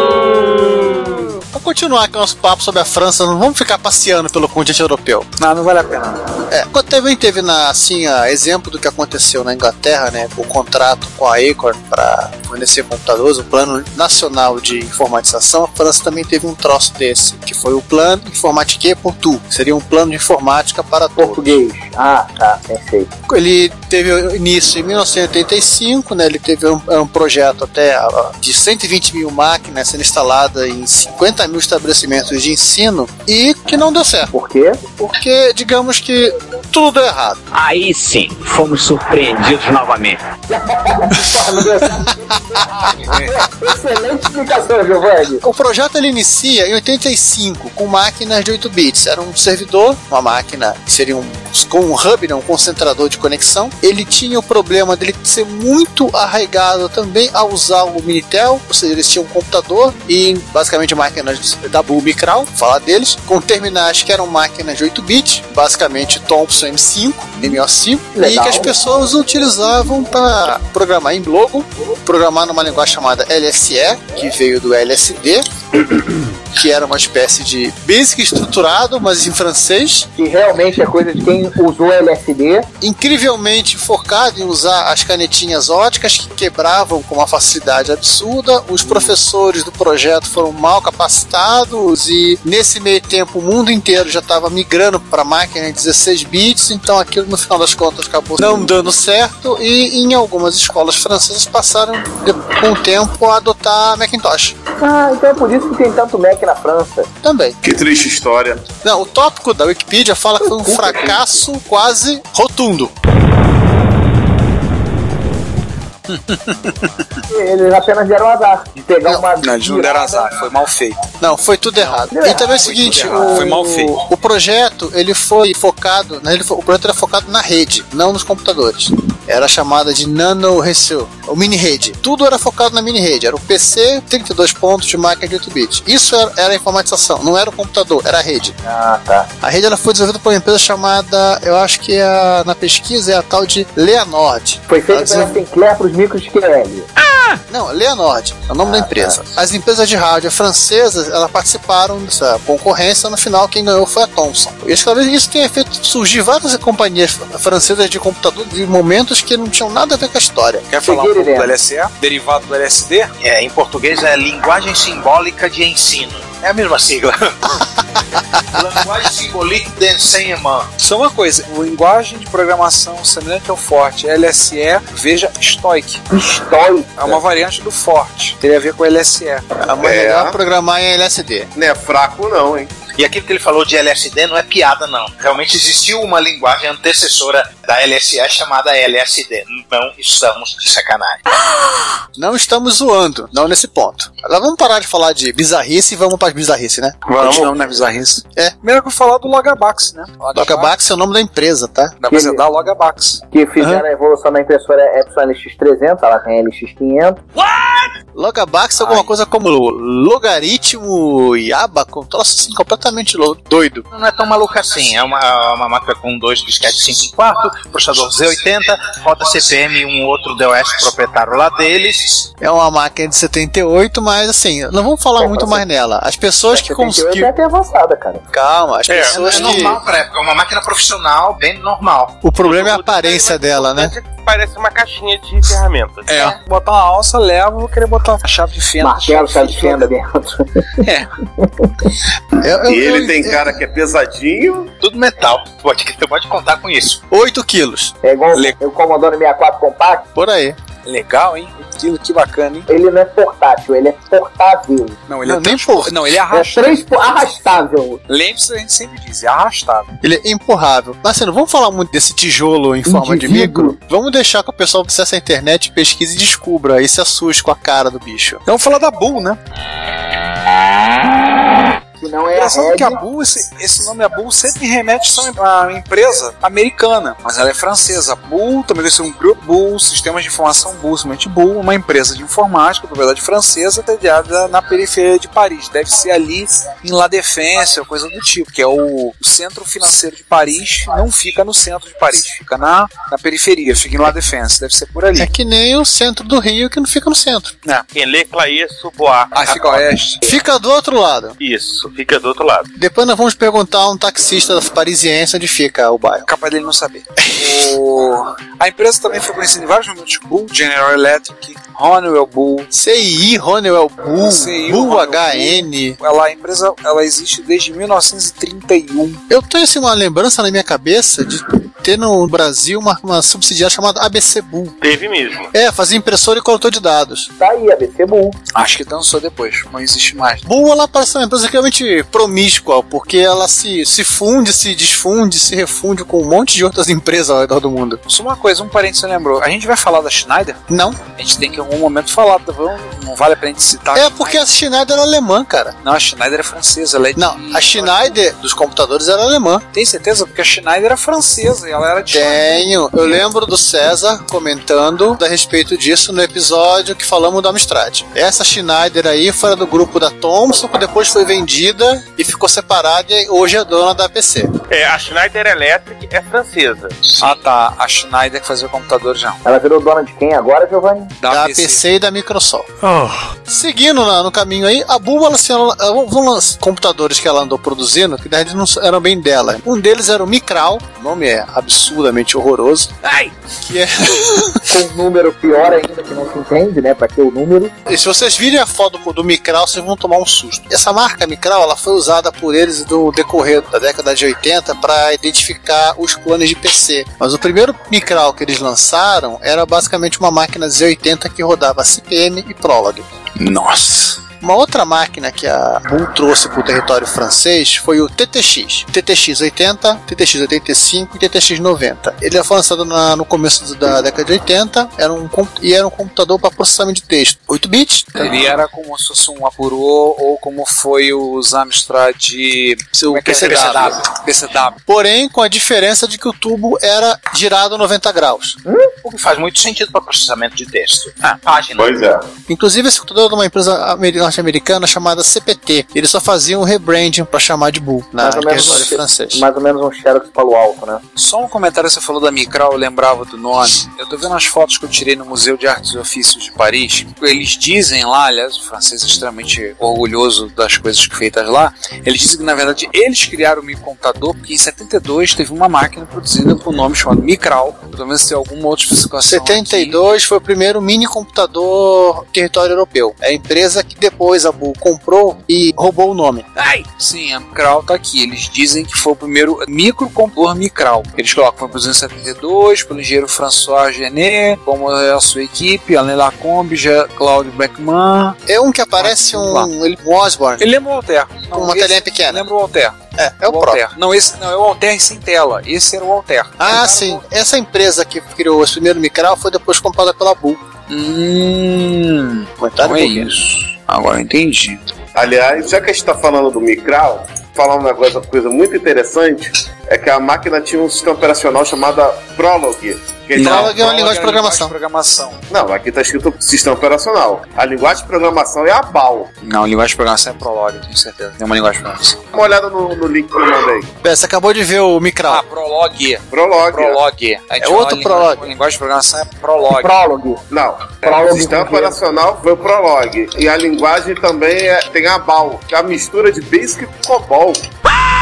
Vamos continuar com o nosso papo sobre a França, não vamos ficar passeando pelo continente europeu. Não, não vale a pena. É, quando também teve na, assim, a exemplo do que aconteceu na Inglaterra, né, com o contrato com a Acorn para fornecer computadores, o Plano Nacional de Informatização, a França também teve um troço desse, que foi o Plano Informatique pour tout, que seria um plano de informática para todos. Português. Ah, tá, pensei. Ele teve início em 1985, né? Ele teve um, um projeto até ah, de 120 mil máquinas sendo instaladas em 50 mil estabelecimentos de ensino e que não deu certo, Por quê? porque digamos que tudo deu errado. Aí sim, fomos surpreendidos novamente. Excelente explicação, Giovanni. O projeto ele inicia em 85 com máquinas de 8 bits. Era um servidor, uma máquina que seria um com um hub, né, um concentrador de conexão. Ele tinha o problema dele ser muito arraigado também a usar o Minitel, ou seja, eles tinham um computador e basicamente máquinas da Bull Micral, falar deles, com terminais que eram máquinas de 8 bits, basicamente Thompson M5, MO5, e Legal. que as pessoas utilizavam para programar em Blogo, programar numa linguagem chamada LSE, que veio do LSD, que era uma espécie de basic estruturado, mas em francês, Que realmente é coisa de quem usou LSD. incrivelmente focado em usar as canetinhas óticas que quebravam com uma facilidade absurda. Os professores do projeto foram mal capacitados e nesse meio tempo o mundo inteiro já estava migrando para máquina em 16 bits, então aquilo no final das contas acabou não dando certo e em algumas escolas francesas passaram de- com o tempo a adotar Macintosh Ah, então é por isso que tem tanto Mac na França. também. Que triste história. Não, o tópico da Wikipedia fala que foi um fracasso quase rotundo. Eles apenas deram azar de pegar uma. Não, eles não deram azar, foi mal feito. Não, foi tudo errado. E também é o seguinte, tudo errado. o, Foi mal feito. o projeto ele foi focado, né, ele foi- o projeto era focado na rede, não nos computadores. Era chamada de nano reseu, ou mini rede. Tudo era focado na mini rede. Era o PC, 32 pontos de máquina de 8 bits. Isso era, era a informatização, não era o computador, era a rede. Ah, tá. A rede ela foi desenvolvida por uma empresa chamada, eu acho que é a- na pesquisa é a tal de Leanord. Foi feito Ela pela Sinclair pros micros QL. Não, Leonord, é o nome da empresa. As empresas de rádio francesas, elas participaram dessa concorrência, no final quem ganhou foi a Thomson. E acho que talvez isso tenha feito surgir várias companhias francesas de computador de momentos que não tinham nada a ver com a história. Quer falar um Seguir pouco do ideia. LSE? Derivado do LSD? É, em português é linguagem simbólica de ensino. É a mesma sigla. linguagem simbólica de enseignement. Só uma coisa, linguagem de programação semelhante ao Forte, LSE, veja Stoic. Stoic. É uma variante do Forte. Teria a ver com LSE. A mais É. legal é programar em LSD. Não é fraco, não, hein? E aquilo que ele falou de LSD não é piada, não. Realmente existiu uma linguagem antecessora da LSE chamada LSD. Não estamos de sacanagem. Não estamos zoando, não nesse ponto. Agora vamos parar de falar de bizarrice e vamos para as bizarrice, né? Continuamos na bizarrice. É. Primeiro que eu vou falar do Logabax, né? Logabax é o nome da empresa, tá? Não, mas é da Logabax. Que fizeram a evolução da impressora Epson LX300, ela tem a LX500. Logabax é alguma coisa como logaritmo e abaco, um troço assim completamente lou- doido. Não é tão maluco assim. É uma, uma máquina com dois disquetes 5 e 4, processador Z80, roda CPM e um outro DOS proprietário lá deles. É uma máquina de 78, mas assim, não vamos É, falar muito mais nela. As pessoas que que... conseguiram. até é avançada, cara. Calma, as É, pessoas é que. normal pra época, é uma máquina profissional, bem normal. O problema é a aparência dela, né? Parece uma caixinha de ferramentas. É. Botar uma alça, leva, vou querer botar uma chave de fenda. Martelo, chave de fenda dentro. Eu, eu, E ele eu- tem cara que é pesadinho. Tudo metal. Pode, você pode contar com isso. 8 quilos, É igual Le- o Commodore 64 compacto, por aí. Legal, hein? Aquilo, que bacana, hein? ele não é portátil, ele é portável. Não, ele Não, é nem transpor- por- Não, ele é É arrastado. três arrastável. Lembre-se, a gente sempre diz, é arrastado. Ele é empurrável. Mas assim, não vamos falar muito desse tijolo em forma de Indivíduo. micro. Vamos deixar que o pessoal acesse a internet, pesquise e descubra. Aí se assuste com a cara do bicho. Vamos falar da Bull, né? Se não é a Engraçado que a Red, Bull, esse, esse nome a Bull sempre remete a uma empresa americana, mas ela é francesa. Bull também deve ser um grupo Bull, sistemas de informação Bull, somente Bull, uma empresa de informática, propriedade francesa, sediada na periferia de Paris. Deve ser ali em La Défense ou coisa do tipo, que é o centro financeiro de Paris, não fica no centro de Paris, fica na, na periferia, fica em La Défense, deve ser por ali. É que nem o centro do Rio que não fica no centro. Quem lê Claesso Boar. Aí fica a oeste. Fica do outro lado. Isso, fica do outro lado. Depois nós vamos perguntar a um taxista parisiense onde fica o bairro. capaz dele não saber. O- A empresa também foi conhecida em vários momentos Bull, General Electric, Honeywell Bull. CI, Honeywell Bull, CI, Bull HN. Honeywell Ela, a empresa ela existe desde 1931. Eu tenho assim, uma lembrança na minha cabeça de ter no Brasil uma, uma subsidiária chamada ABC Bull. Teve mesmo. É, fazia impressora e coletor de dados. tá aí, ABC Bull. Acho que dançou depois, não existe mais. Bull ela parece uma empresa realmente promíscua, porque ela se, se funde, se desfunde, se refunde com um monte de outras empresas ao redor do mundo. Só uma coisa, um parente você lembrou. A gente vai falar da Schneider? Não. A gente tem que em algum momento falar, tá bom? não vale pra gente citar. É porque a Schneider era alemã, cara. Não, a Schneider é francesa. Ela é de- Não, a Schneider dos computadores era alemã. Tem certeza? Porque a Schneider era francesa e ela era de. Tenho. Eu lembro do César comentando a respeito disso no episódio que falamos da Amstrad. Essa Schneider aí foi do grupo da Thomson, que depois foi vendida e ficou separada e hoje é dona da APC. É, a Schneider Electric é francesa. Ah tá, a Schneider que fazia computadores não. Ela virou dona de quem agora, Giovanni? da PC. PC e da Microsoft. Seguindo na- no caminho aí, a Bull, ela, assim, ela- ela- vão lançar computadores que ela andou produzindo, que na verdade não eram bem dela. Um deles era o Micral, o nome é absurdamente horroroso. Que é, Com um número pior ainda que não se entende, né? Pra ter o número. e se vocês virem a foto do, do Micral, vocês vão tomar um susto. Essa marca Micral, ela foi usada por eles no decorrer da década de 80 para identificar os clones de PC. Mas o primeiro Micral que eles lançaram era basicamente uma máquina Z80 que rodava CPM e Prolog. Nossa. Uma outra máquina que a Bull trouxe para o território francês foi o TTX. TTX-80, TTX-85 e TTX-90. Ele foi lançado na- no começo do- da década de 80 era um, com- e era um computador para processamento de texto. 8 bits. Ele era como se fosse um Apuro ou como foi os Amstrad de Seu é que é? PCW. PCW. Porém, com a diferença de que o tubo era girado 90 graus. O que faz muito sentido para processamento de texto. Ah, página. Pois é. Inclusive, esse computador era de uma empresa amer- norte-americana chamada CPT. Ele só fazia um rebranding para chamar de Bull na Mais ou menos território um- francês. Mais ou menos um Xerox Palo Alto, né? Só um comentário que você falou da Micral, eu lembrava do nome. Eu tô vendo as fotos que eu tirei no Museu de Artes e Ofícios de Paris. Eles dizem lá, aliás, o francês é extremamente orgulhoso das coisas feitas lá. Eles dizem que, na verdade, eles criaram o microcomputador porque em 72 teve uma máquina produzida com o nome chamado Micral. Pelo menos tem alguma outra explicação. aqui. 72 foi o primeiro mini computador território europeu. É a empresa que depois a Bull comprou e roubou o nome. Sim, a Micral tá aqui. Eles dizem que foi o primeiro microcomputador Micral. Eles colocam foi produzido em 72 pelo engenheiro François Genet, como é a sua equipe, Alain Lacombe, Jean- Claude Beckman. É um que aparece um, ele, um Osborne Ele lembra o Alter. Não, com uma esse- telinha pequena. Lembra o Alter. É, é o próprio. Altair. Não, esse não é o Alter sem tela. Esse era o Alter. Ah, sim. Essa empresa que criou esse primeiro Micral foi depois comprada pela Bull. Hum. Comentário Então é do Guilherme. isso. Agora eu entendi. Aliás, já que a gente tá falando do Micral, falar uma coisa, coisa muito interessante. é que a máquina tinha um sistema operacional chamado Prolog. que Não, era- Prolog é uma linguagem de programação. Não, aqui tá escrito sistema operacional. A linguagem de programação é a BAL. Não, linguagem de programação é Prolog, tenho certeza. É Tem uma linguagem de programação. Dá uma olhada no, no link que eu mandei. Pera, você acabou de ver o Micral. Ah, Prolog. Prolog. Prolog. A gente É outro fala Prolog. linguagem- Linguagem de programação é Prolog. Prólogo. Não. é, Prólogo o sistema porque- operacional foi o Prolog. E a linguagem também é- tem a BAL, que é a mistura de Basic com COBOL.